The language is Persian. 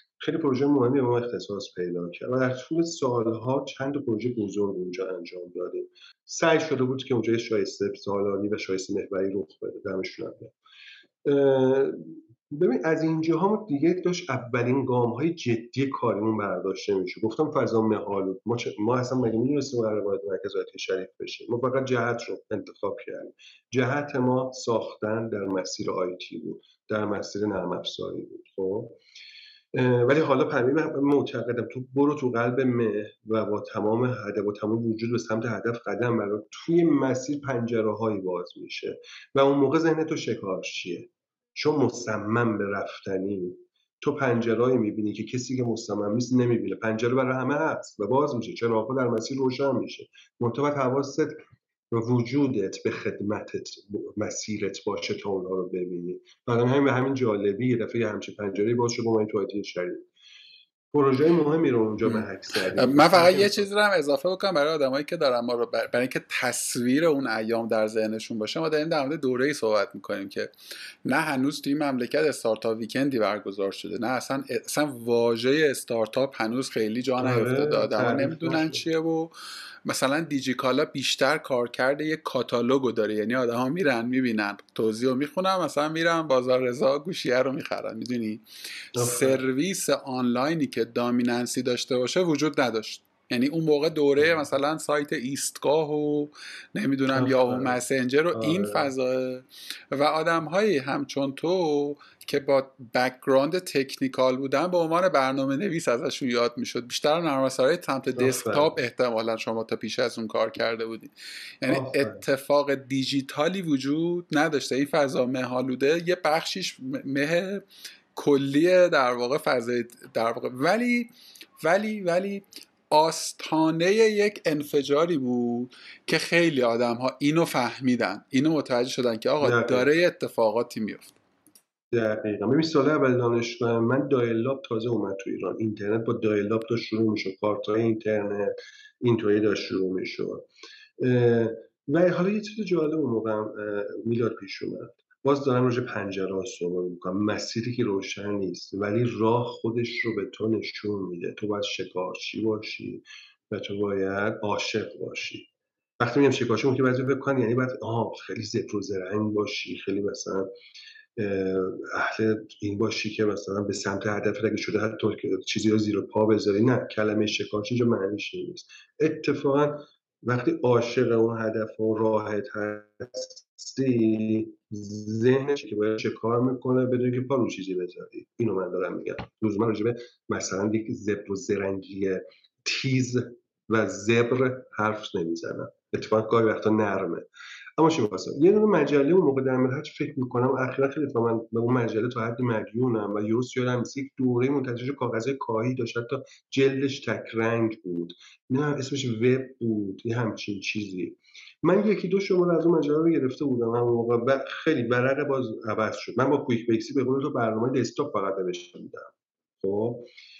خیلی پروژه مهمی به ما اختصاص پیدا کرد و در طول سالها چند پروژه بزرگ اونجا انجام دادیم سعی شده بود که اونجا شایسته سالانی و شایسته محوری رخ بده دمشون ببین از اینجاها دیگه داشت اولین گام های جدی کاریمون برداشته میشه گفتم فضا محال ما, ما اصلا مگه می‌دونستیم قرار باید مرکز شریف بشیم؟ ما فقط جهت رو انتخاب کردیم. جهت ما ساختن در مسیر آیتی بود در مسیر نرم افزاری بود خب؟ ولی حالا پنبه معتقدم تو برو تو قلب مه و با تمام هدف و تمام وجود به سمت هدف قدم برو توی مسیر پنجره هایی باز میشه و اون موقع ذهن تو شکارچیه چون مصمم به رفتنی تو پنجرهایی می‌بینی که کسی که مصمم نیست نمی‌بینه. پنجره برای همه هست و باز میشه. چراغ در مسیر روشن میشه. منتها حواست و وجودت به خدمتت مسیرت باشه تا اونها رو ببینی. بعد همین به همین جالبی یه دفعه همچه پنجره باز شد با من تو شریف. پروژه مهمی رو اونجا محک زدیم من فقط یه چیزی رو هم اضافه بکنم برای آدمایی که دارن ما رو برای اینکه تصویر اون ایام در ذهنشون باشه ما داریم در مورد دوره صحبت می‌کنیم که نه هنوز توی مملکت استارتاپ ویکندی برگزار شده نه اصلا اصلا واژه استارتاپ هنوز خیلی جا آره، نیفتاده. آدما نمی‌دونن. چیه و مثلا دیجیکالا بیشتر کار کرده یه کاتالوگو داره. یعنی آدم ها میرن می‌بینن توضیح رو می‌خونن مثلا میرن بازار رضا گوشیه رو می‌خرن. می‌دونی. سرویس آنلاینی که دامیننسی داشته باشه وجود نداشت یعنی اون موقع دوره مثلا سایت ایستگاه و نمی‌دونم آفرین. یاهو مسنجر و این آره. فضا و آدم هایی همچون تو که با بکگراند تکنیکال بودن به عنوان برنامه نویس ازشون یاد می‌شد بیشتر نرم افزارهای سمت. دسکتاپ احتمالا شما تا پیش از اون کار کرده بودید یعنی. اتفاق دیجیتالی وجود نداشته این فضا مهالوده یه بخشیش مه کلی در واقع فضای در واقع ولی ولی ولی آستانه یک انفجاری بود که خیلی آدم ها اینو فهمیدن اینو متوجه شدن که آقا دقیقا. داره اتفاقاتی میفته دقیقا. ببین سال اول دانشگاه من دایلاب تازه اومد تو ایران. اینترنت با دایلاب داشت شروع می‌شد. کارتای اینترنت اینطوری داشت شروع می‌شد. و حالا یه چیز جالب اون موقع میلاد پیش اومد. باز دارم راجع پنجره صحبت می‌کنم. مسیری که روشن نیست ولی راه خودش رو به تو نشون میده. تو باید شکارچی باشی و تو باید عاشق باشی. وقتی میگم شکارچی ممکنه بعضی فکر کنن یعنی باید آها خیلی زبر و زرنگ باشی خیلی مثلا اه، اهل این باشی که مثلا به سمت هدف اگه شده حتی که چیزی رو زیر پا بذاری. نه کلمه شکارچی اینجا معنیش نیست. اتفاقا وقتی عاشق اون هدف و راحت هستی ذهنش که باید شکار می‌کنه بدون که پا چیزی بذاری. اینو من دارم میگم. لزوما راجع به مثلا یک زبر و زرنگی تیز و زبر حرف نمی‌زنم. اتفاقا گاهی وقتا نرمه. اما چی می‌خواستم یه دونه مجله اون موقع در ملت فکر می‌کنم اخیرا خیلی تا من به اون مجله تا حد مدیونم و یوست یادم یک دوره منتشر کاغذ کاهی داشت حتی جلدش تک رنگ بود. نه اسمش وب بود یه همچین چیزی. من یکی دو شماره از اون مجله رو گرفته بودم همون موقع و خیلی برق باز عوض شد. من با کویک بیکسی به قول تو برنامه دسکتاپ فقط نوشته بودم. خب؟